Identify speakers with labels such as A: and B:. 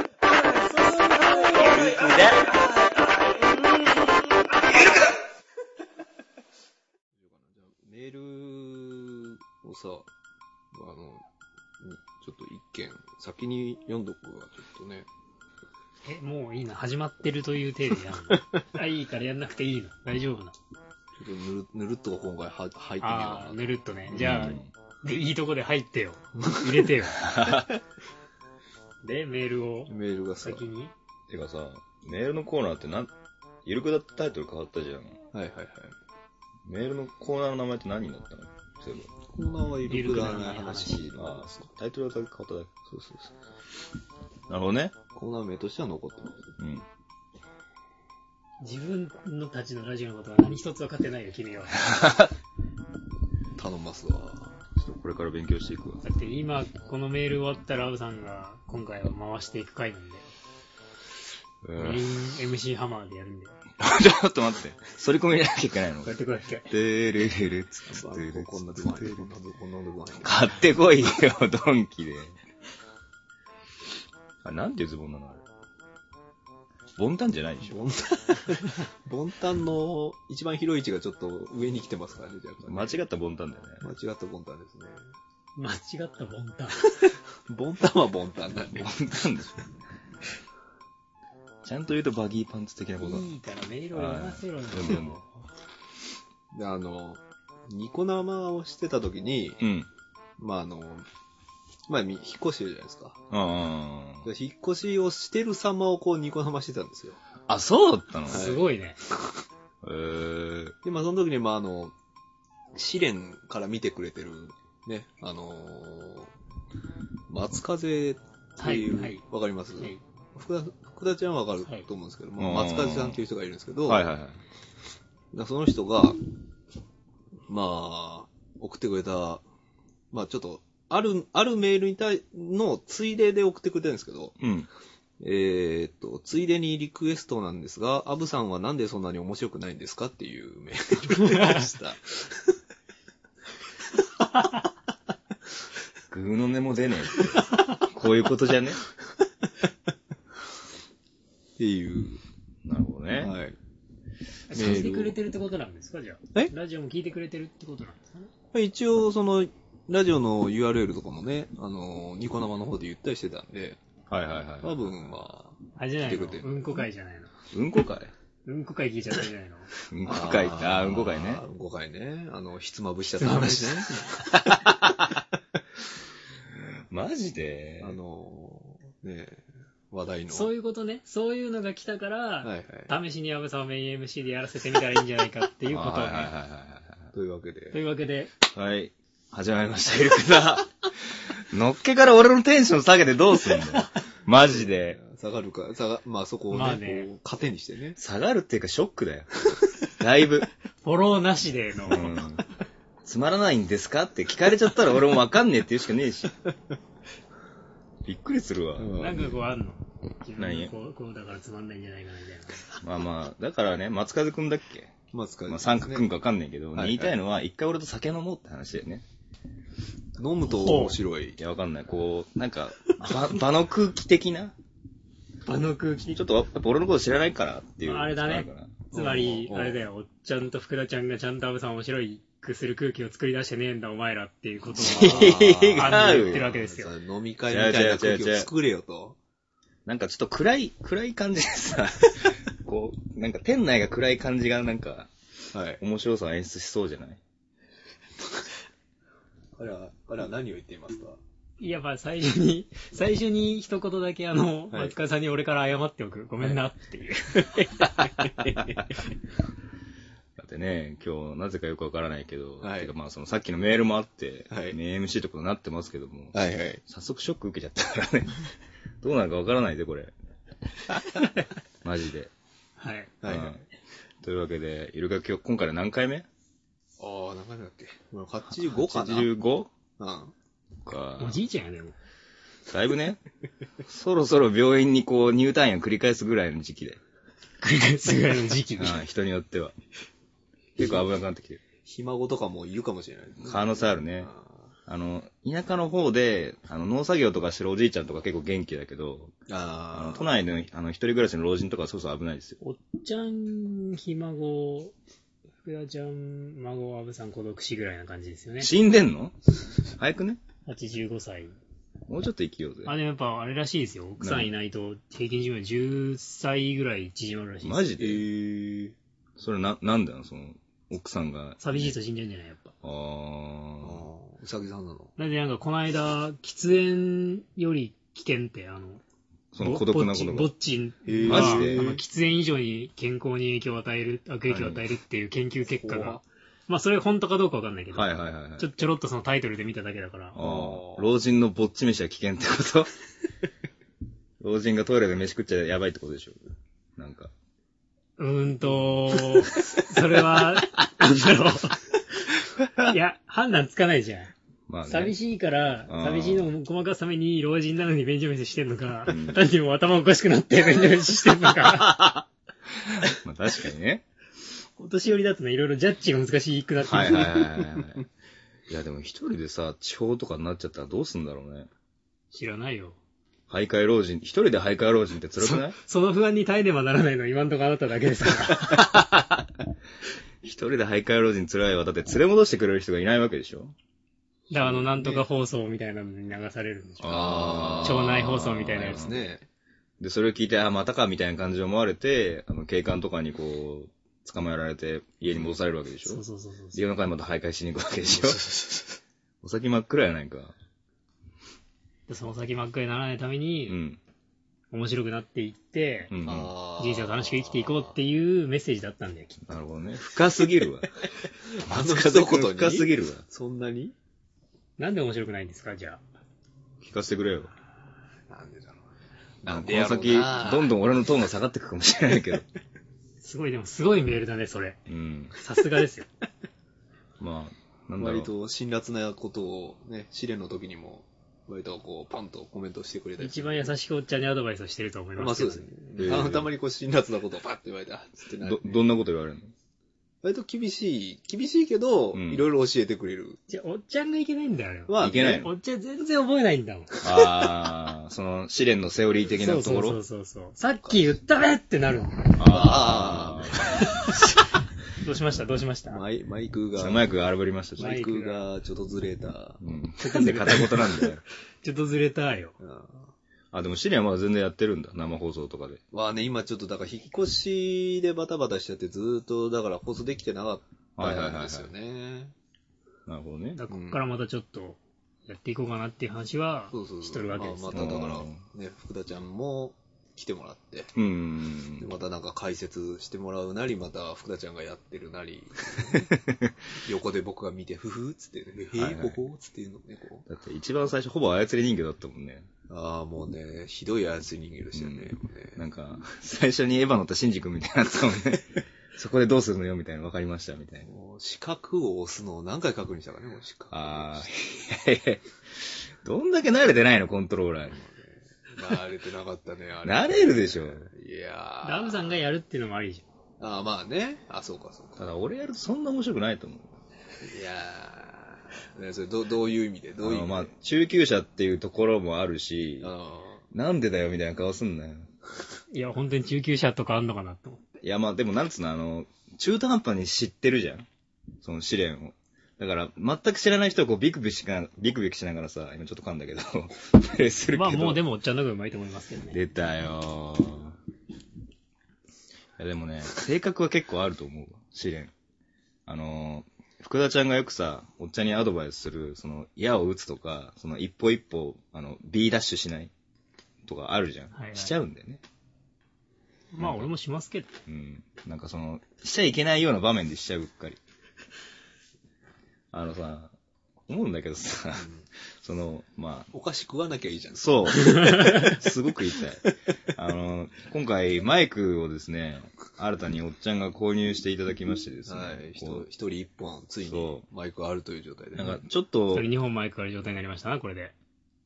A: さ、あの、ちょっと一件、先に読んどくわ、ちょっとね。
B: え、もういいな。始まってるという体でやるの。あ、いいからやんなくていいの。大丈夫な。
A: ちょっとぬるぬるっと今回は入ってみよう
B: あ
A: か
B: あ
A: な。
B: ー、ぬるっとね。じゃあ、
A: うん
B: でいいとこで入ってよ。入れてよ。で、メールを
A: メールがさ、
B: 先に。
C: てかさ、メールのコーナーってなん、ゆるくだってタイトル変わったじゃん。
A: はいはいはい。
C: メールのコーナーの名前って何になったのそういえ
A: こんなんはゆるくだらない
B: ゆ
A: 話
B: る
C: ば。あ
A: なん
C: あ
A: ですよ。、
C: タイトルだけ変わっただ
A: そうそうそう。
C: け。なるほどね。
A: コーナー名としては残ってます。
C: うん。
B: 自分のたちのラジオのことは何一つ分かってないよ、君は。
A: 頼ますわ。
C: ちょっとこれから勉強していくわ。
B: だって今、このメール終わったら、アブさんが今回は回していく回なんで、
C: う
B: メイン MC ハマーでやるんで。こ
C: ちょっと待って。反り込み入れなきゃいけないの
B: うやってこうやって。
C: でれれれつつ
A: こ
C: てれつ
A: んな
C: つ
A: とこ
C: てれ
A: こんなとここんなとこない。
C: 買ってこいよ、ドンキで。あ、なんていうズボンなのあれ。ボンタンじゃないでしょ
A: ボンタン、ボンタンの一番広い位置がちょっと上に来てますからね、若干ね
C: 間違ったボンタンだよね。
A: 間違ったボンタンですね。
B: 間違ったボンタン。
A: ボンタンはボンタンなんで
C: ボ。ンタンでしょ。ちゃんと言うとバギーパンツ的なこと
B: いいからメールを読ませろよ。
C: 読んで読んで
A: で、あの、ニコ生をしてた時に、
C: うん。
A: まああの、まあみ引っ越してるじゃないですか。
C: あ
A: で引っ越しをしてる様をこうニコ生してたんですよ。
C: あ。あ、そうだったの
B: すごいね。
C: えー、
A: で、まあその時に、まああの、試練から見てくれてる、ね、あのー松風っていう、わ、
B: はいはい
A: かります、
B: はい
A: 福田福田ちゃんはわかると思うんですけど、まあ
C: はい
A: 松風さんっていう人がいるんですけど、
C: はいはいはい。
A: だその人が、まあ、送ってくれた、まあちょっと、ある、あるメールに対、のついでで送ってくれてるんですけど、
C: うん。
A: えーっと、ついでにリクエストなんですが、アブさんはなんでそんなに面白くないんですかっていうメールでした。
C: グーの音も出ね えって。こういうことじゃね
A: っていう。
C: なるほどね。
A: はい。
B: あ聞いてくれてるってことなんですかじゃあ。
A: え
B: ラジオも聞いてくれてるってことなんですかね
A: 一応、その、ラジオの URL とかもね、あの、ニコ生の方で言ったりしてたんで、
C: はいはいはい。
A: 多分ま
B: あ、じゃない
A: 聞
B: の
A: いてくれて
B: うんこ会じゃないの。
C: うんこ会
B: うんこ会聞いちゃったじゃないの。
C: うんこ
A: あ、
C: 会って、あーうんこ会ね
A: あ。ーうんこ会ね。あの、ひつまぶしちゃった話ね。
C: マジで
A: あの、ね話題の。
B: そういうことね。そういうのが来たから、
A: はいはい。
B: 試しに安部さんをメイン MC でやらせてみたらいいんじゃないかっていうことをね
C: はいはいはい
A: というわけ
B: と
A: で、
B: いうわけで、
C: はいはい。はい。始まりました、ゆるくだ。 のっけから俺のテンション下げてどうす んのマジで。
A: 下がるか、下が、まあそこをね、
B: まあね
A: こう糧にしてね。
C: 下がるっていうかショック だよ。だいぶ。
B: フォローなしでの、
C: うん。つまらないんですかって聞かれちゃったら俺もわかんねえって言うしかねえし。 びっくりするわ。
A: うん
B: なんかこうあんの自分
C: 何
B: がこう、こうだからつまんないんじゃないかなみたいな。
C: まあまあ、だからね、松風くんだっけ
A: まあ使
C: まあ、三角くん
A: か。
C: かわかんないけど、
A: はいはい
C: 言いたいのは、一回俺と酒飲もうって話だよね。
A: 飲むと面白い
C: い。や、わかんない。こう、なんか、場 場の空気的な
B: 場の空気
C: ちょっとやっぱ俺のこと知らないからっていう。
B: あれだね
C: 知らないから
B: つまり
A: お、うおう
B: あれだよ、おっちゃんと福田ちゃんがちゃんと安部さんを面白くする空気を作り出してねえんだ、お前らっていうことは、
C: 違う
B: あの言ってるわけですよ
A: そ。う飲み会みたいな空気を作れよと。
C: なんかちょっと暗い、暗い感じで さ、こう、なんか店内が暗い感じがなんか、
A: はい。
C: 面白さを演出しそうじゃない
A: あれは、あれは何を言っていますか
B: いや、まあ最初に、 最初に一言だけあの、
A: はい
B: 松川さんに俺から謝っておく。ごめんなっていう。
C: だってね、今日なぜかよくわからないけど、
A: はい
C: てかまあそのさっきのメールもあって、
A: はい
C: ね MC とかになってますけども、
A: はいはい。
C: 早速ショック受けちゃった からね。どうなるかわからないで、これ。マジで。
B: はい。
A: はい
C: うん
A: はい。
C: というわけで、イルカ今日、今回は何回目
A: ああ、何回目だっけまあ ?85 かな。
C: 85?
A: うん。
C: か。
B: おじいちゃんやね、もう。
C: だいぶね、そろそろ病院にこう入退院を繰り返すぐらいの時 期で。
B: 繰り返すぐらいの時期に。
C: うん人によっては。結構危なくなってきてる。
A: ひ孫とかもいるかもしれないですね。
C: 可能性あるね。あの、田舎の方で、あの、農作業とかしてるおじいちゃんとか結構元気だけど、あの
A: あ
C: 都内の、あの、一人暮らしの老人とかはそろそろ危ないですよ。
B: おっちゃん、ひ孫、福田ちゃん、孫、アブさん、孤独死ぐらいな感じですよね。
C: 死んでんの早くね
B: 85歳。
C: もうちょっと生きようぜ。
B: あ、でもやっぱあれらしいですよ。奥さんいないと平均寿命10歳ぐらい縮まるらしいです。
C: マジ
A: え
C: で、それな、なんだよ、その、奥さんが。
B: 寂しいと死んじゃうんじゃないやっぱ。
A: あ
C: あー。
A: ーうさぎさんなの。
B: だってなんかこの間、喫煙より危険って、あの、
C: その孤独なこ
B: ぼぼ
C: と
B: っちん
A: へー
B: ぼっちん
C: マジで
B: あの喫煙以上に健康に影響を与える、悪影響を与えるっていう研究結果
A: 怖っ
B: が、まあそれ本当かどうかわかんないけど、
C: が。はいはいはいはい。
B: ちょちょろっとそのタイトルで見ただけだから
C: あ、ー老人のぼっち飯は危険ってこと 老人がトイレで飯食っちゃやばいってことでしょなんか。
B: うーんと、それ は、なんだろう。いや、判断つかないじゃん。
C: まあね。
B: 寂しいから、
C: うん
B: 寂しいのをごまかすために老人なのに便所飯してんのか
C: うん、
B: 単にもう頭おかしくなって便所飯してんの か、
C: まあ確かにね。
B: お年寄りだとね、いろいろジャッジが難しくなってくる
C: はいはいはいはいはい。いやでも一人でさ、地方とかになっちゃったらどうすんだろうね。
B: 知らないよ。
C: 徘徊老人、一人で徘徊老人って辛くない
B: その不安に耐えねばならないのは今んとこあなただけですから。
C: 一人で徘徊老人辛いわ。だって連れ戻してくれる人がいないわけでしょ
B: だからあの、なんとか放送みたいなのに流されるんでしょ。
A: あ
B: ー町内放送みたいな
A: で
B: や
A: す
B: つ
A: ね。
C: で、それを聞いて、あ、またか、みたいな感じで思われて、あの、警官とかにこう、捕まえられて、家に戻されるわけでしょ
B: そうそうそうそう
C: で夜中にまた徘徊しに行くわけでしょお先真っ暗やないか。
B: でその先真っ暗にならないため
C: う
B: に、
C: ん。
B: 面白くなっていって、
C: うん、うん。な
A: あー
B: 人生を楽しく生きていこうっていうメッセージだったんだよ、きっと。
C: るほどね。深すぎ るわ。
A: あの
C: 松
A: 一
C: 風
A: 言
C: 君
A: に
C: 深すぎるわ。
A: そんなに
B: なんで面白くないんですか、じゃあ。
C: 聞かせてくれよ。
A: なんでだろう。
C: あ
A: な
C: の
A: ん
C: こ
A: でや
C: の
A: ろう
C: 先
A: な、
C: どんどん俺のトーンが下がってくかもしれない けど。
B: すごい、でもすごいメールだね、それ。
C: うん。
B: さすがですよ。
C: まあ、なんだろ
A: 割
C: う。
A: と辛辣なことをね、試練の時にも、割とこう、パンとコメントしてくれたり。
B: 一番優しくおっちゃんにアドバイスをしてると思い
A: ま
B: ま
A: あ
B: す
A: そ
B: け
A: うで
B: ど
A: すね。
C: ええ
A: あのたまにこう辛辣なことをパッて言われた。つってな
C: ど、どんなこと言われるの
A: 割と厳しい、厳しいけど、
C: うん
A: いろいろ教えてくれる。
B: じゃあ、おっちゃんがいけないんだよ、あれは
A: まあ、
C: いけない
A: ね
B: おっちゃん全然覚えないんだもん。
C: あ あ、その、試練のセオリー的なとこ
B: そ
C: ろ
B: うそうそうそう。さっき言ったべってなるの
C: あ
B: どうしましたどうしました
A: マイマイク
C: あ。
A: が、
C: マイクが荒ぶりましたし
A: マ。イクがちょっとずれた。
C: うん。なんで片言なんだよ。
B: ちょっとずれたよ。
A: うん
C: あ、でも試練はまだ全然やってるんだ。生放送とかで。
A: まあね、今ちょっとだから引っ越しでバタバタしちゃってずーっとだから放送できてなかったんですよね。
C: なるほどね。
B: だからこっからまたちょっとやっていこうかなっていう話は
A: そうそう
B: し
A: そ
B: と
A: う。
B: るわけです
A: まあ
B: よ。
A: まただから、ね、福田ちゃんも来てもらって、
C: う
A: で
C: ん。
A: またなんか解説してもらうなり、また福田ちゃんがやってるな り、横で僕が見て、ふふーっつってね、へ
C: はい
A: ー
C: はい
A: ここっつっていうのね、こ
C: だって一番最初ほぼ操り人形だったもんね。
A: う。ああ、もうね、ひどい操り人形でしたよね。もうね
C: なんか、最初にエヴァ乗ったシンジ君みたいになったもん ね。そこでどうするのよみたいな、わかりましたみたいな。
A: もう四角を押すのを何回確認したかね、もう四角を
C: あ
A: 押
C: あ
A: して。、
C: いやいやどんだけ慣れてないの、コントローラーに。
A: 慣れてなかったね、あれ。
C: 慣れるでしょ。
A: いやー
B: ラブさんがやるっていうのもありじ
A: ああ、まあね。あ、そうか、そう
C: た
A: か。
C: だ俺やるとそんな面白くないと思う。
A: いやーねそれど、どういう意味でどういう
C: あ
A: 意味
C: の
A: で
C: まあ、中級者っていうところもあるし、
A: あ
C: なんでだよみたいな顔すんなよ。
B: ゃん。いや、本当に中級者とかあんのかなと思って。
C: いや、まあでもなんつうの、あの、中途半端に知ってるじゃん。その試練を。だから、全く知らない人をこうビクビクしな、ビクビクしながらさ、今ちょっと噛んだけど、 プレイするけど。
B: まあもうでもおっちゃんの方がうまいと思いますけどね。
C: 出たよーいやでもね、性格は結構あると思うわ、試練。あのー、福田ちゃんがよくさ、おっちゃんにアドバイスする、その、矢を打つとか、その、一歩一歩、あの、B ダッシュしないとかあるじゃん。
B: はいはい
C: しちゃうんだよね。
B: まあ俺もしますけど。
C: うん。なんかその、しちゃいけないような場面でしちゃううっかり。あのさ、思うんだけどさ、 その、まあ、
A: お菓子食わなきゃいいじゃん。
C: そう。すごく痛い。あの、今回マイクをですね、新たにおっちゃんが購入していただきましてですね。
A: はい。
C: こ
A: 人
C: う
A: 一人一本、ついに
C: そ
A: マイクあるという状態でね。
C: なん
A: あ
C: かちょっと、
B: それ2本マイクある状態になりましたな、これで。